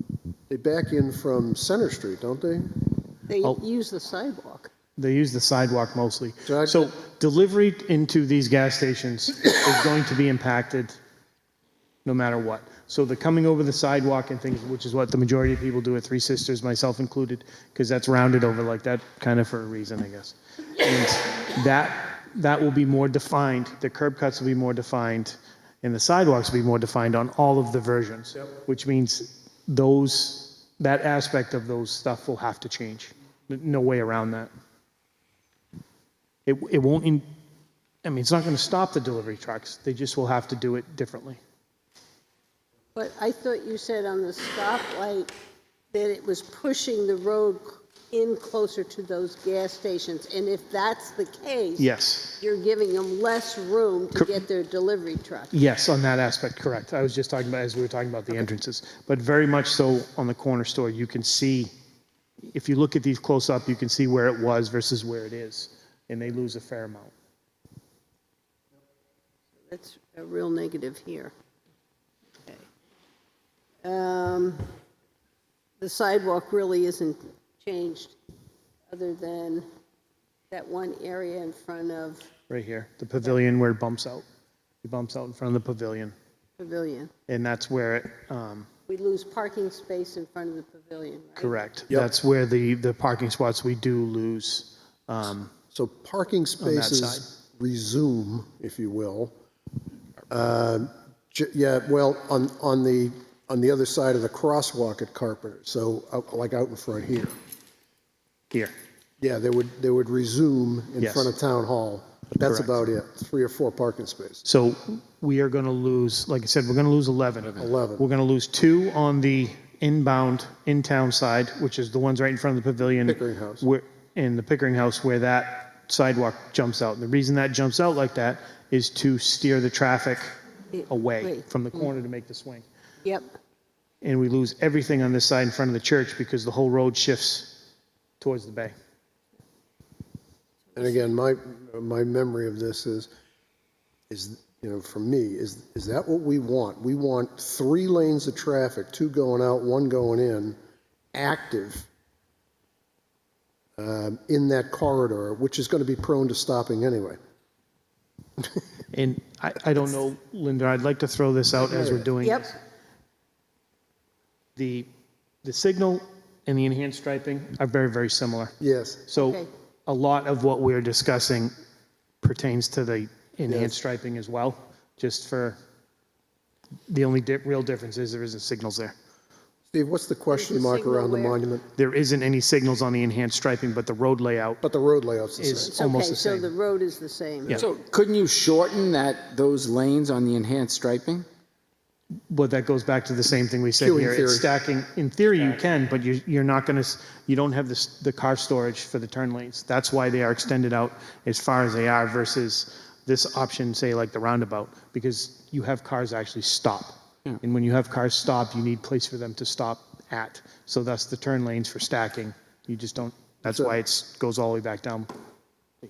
they back in from Center Street, don't they? They Oh. use the sidewalk. They use the sidewalk mostly. So I- So delivery into these gas stations is going to be impacted no matter what. So the coming over the sidewalk and things, which is what the majority of people do at Three Sisters, myself included, because that's rounded over like that, kind of for a reason, I guess. And that, that will be more defined, the curb cuts will be more defined, and the sidewalks will be more defined on all of the versions. Which means those, that aspect of those stuff will have to change. N- No way around that. It, it won't, in- I mean, it's not going to stop the delivery trucks, they just will have to do it differently. But I thought you said on the stoplight that it was pushing the road c- in closer to those gas stations. And if that's the case. Yes, You're giving them less room to Cor- get their delivery truck. yes, on that aspect, correct. I was just talking about, as we were talking about the entrances, but very much so on the corner store, you can see, if you look at these close up, you can see where it was versus where it is, and they lose a fair amount. That's a real negative here. Okay. Um, The sidewalk really isn't changed, other than that one area in front of Right here, the pavilion where it bumps out, it bumps out in front of the pavilion, Pavilion. and that's where it, um, We lose parking space in front of the Pavilion, right? correct. Yep. That's where the, the parking spots we do lose, um, So parking side. spaces resume, if you will. Uh, j- Yeah, well, on, on the, on the other side of the crosswalk at Carpenter, so out- like out in front here. here. Yeah, they would, they would resume in Yes. front of Town Hall. That's Correct. about it, three or four parking spaces. So we are going to lose, like I said, we're going to lose 11. 11. We're going to lose two on the inbound, in-town side, which is the ones right in front of the pavilion. Pickering House. Where, in the Pickering House, where that sidewalk jumps out. And the reason that jumps out like that is to steer the traffic Yeah, away right. Mm-hmm. from the corner to make the swing. Yep, And we lose everything on this side in front of the church because the whole road shifts towards the bay. And again, my, my memory of this is, is, you know, for me, is, is that what we want? We want three lanes of traffic, two going out, one going in, active um, in that corridor, which is going to be prone to stopping anyway. And I, I don't know, Linda, I'd like to throw this out as we're doing yep, this. The, the signal and the enhanced striping are very, very similar. Yes, So Okay. a lot of what we're discussing pertains to the Yes. enhanced striping as well, just for, the only di- real difference is there isn't signals there. Steve, what's the question There's a mark signal around the where? monument? There isn't any signals on the enhanced striping, but the road layout, But the road layout's the Is- same. it's almost okay, the so same. the road is the same. Yeah. So couldn't you shorten that, those lanes on the enhanced striping? but that goes back to the same thing we said Queuing here. theory. It's stacking, in theory you can, but you, you're not gonna, s- you don't have this, the car storage for the turn lanes. That's why they are extended out as far as they are versus this option, say like the roundabout, because you have cars actually stop. And when you have cars stop, you need place for them to stop at. So thus the turn lanes for stacking. You just don't, that's So- why it's, goes all the way back down.